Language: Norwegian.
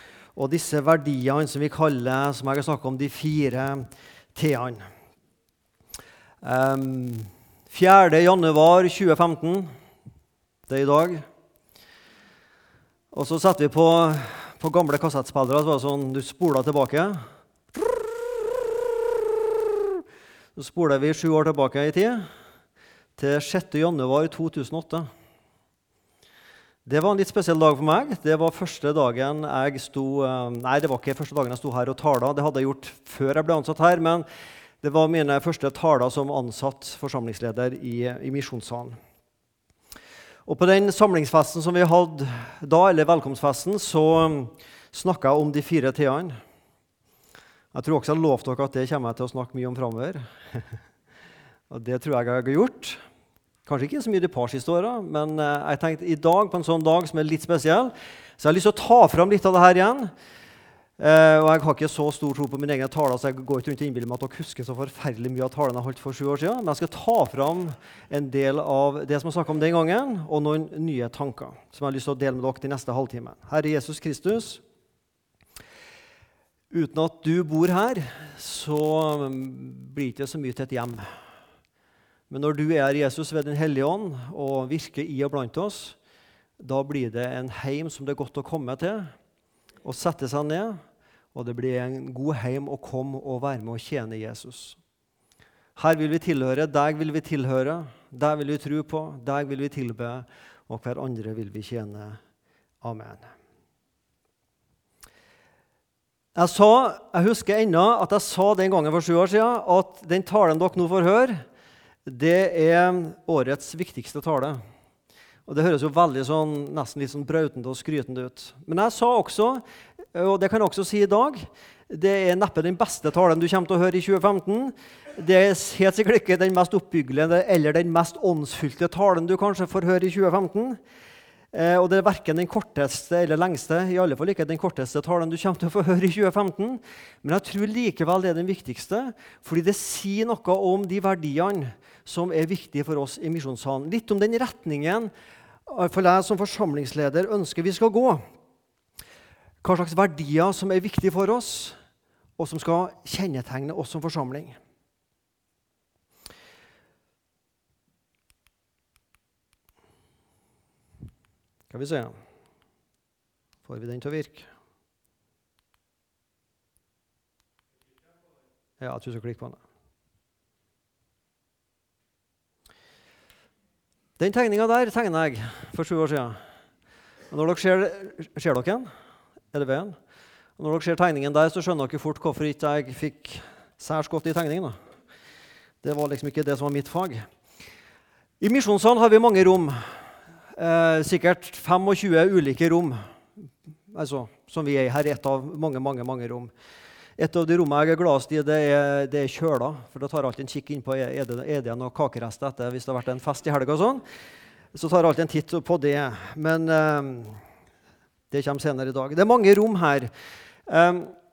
og disse verdiene som vi kaller som jeg har snakket om, de fire t-ene. 4. januar 2015, det er i dag. Og så setter vi på, på gamle kassettspillere. Så var sånn, du spoler tilbake. Så spoler vi sju år tilbake i tid, til 6. januar 2008. Det var en litt spesiell dag for meg. Det var første dagen jeg sto eh, Nei, det var ikke første dagen jeg sto her og tala. Det hadde jeg gjort før jeg ble ansatt her. Men det var mine første taler som ansatt forsamlingsleder i, i Misjonssalen. Og på den samlingsfesten som vi hadde da, eller velkomstfesten, så snakka jeg om de fire t-ene. Jeg tror også jeg lovte dere at det kommer jeg til å snakke mye om framover. og det tror jeg jeg har gjort. Kanskje ikke så mye de par siste åra, men eh, jeg tenkte i dag, på en sånn dag som er litt spesiell, så jeg har lyst til å ta fram litt av det her igjen. Uh, og Jeg har ikke så stor tro på mine egne taler, så jeg går ikke rundt og innbiller meg at dere husker så forferdelig mye av talene jeg holdt for sju år siden. Men jeg skal ta fram en del av det som jeg snakka om den gangen, og noen nye tanker som jeg har lyst til å dele med dere de neste halvtimen. Herre Jesus Kristus, uten at du bor her, så blir det ikke så mye til et hjem. Men når du er Jesus ved Den hellige ånd og virker i og blant oss, da blir det en heim som det er godt å komme til og sette seg ned og det blir en god heim å komme og være med og tjene Jesus. Her vil vi tilhøre, deg vil vi tilhøre, deg vil vi tro på, deg vil vi tilbe, og hverandre vil vi tjene. Amen. Jeg, sa, jeg husker ennå at jeg sa den gangen for sju år siden at den talen dere nå får høre, det er årets viktigste tale. Og Det høres jo veldig sånn, nesten litt sånn brautende og skrytende ut. Men jeg sa også og det kan jeg også si i dag. Det er neppe den beste talen du kommer til å høre i 2015. Det er helt sikkert ikke den mest oppbyggelige eller den mest åndsfylte talen du kanskje får høre i 2015. Eh, og det er verken den korteste eller lengste, i alle fall ikke den korteste talen du kommer til å få høre i 2015. Men jeg tror likevel det er den viktigste, fordi det sier noe om de verdiene som er viktige for oss i Misjonssalen. Litt om den retningen for jeg som forsamlingsleder ønsker vi skal gå hva slags verdier som er viktige for oss, og som skal kjennetegne oss som forsamling. Skal vi se Får vi den til å virke? Ja, jeg klikker på den. Den tegninga der tegna jeg for sju år siden. når dere ser, ser dere den? Er det veien? Og når dere ser tegningen der, så skjønner dere fort hvorfor ikke jeg fikk særs godt i tegningen. Det var liksom ikke det som var mitt fag. I Misjonssalen har vi mange rom. Eh, sikkert 25 ulike rom altså, som vi er i her. Et av mange, mange, mange rom. Et av de rommene jeg er gladest i, det er, det er kjøla. For da tar jeg alltid en kikk inn på er det, er det noen kakerester etter hvis det har vært en fest i helga. Sånn. Så tar jeg alltid en titt på det. Men eh, det kommer senere i dag. Det er mange rom her. Eh,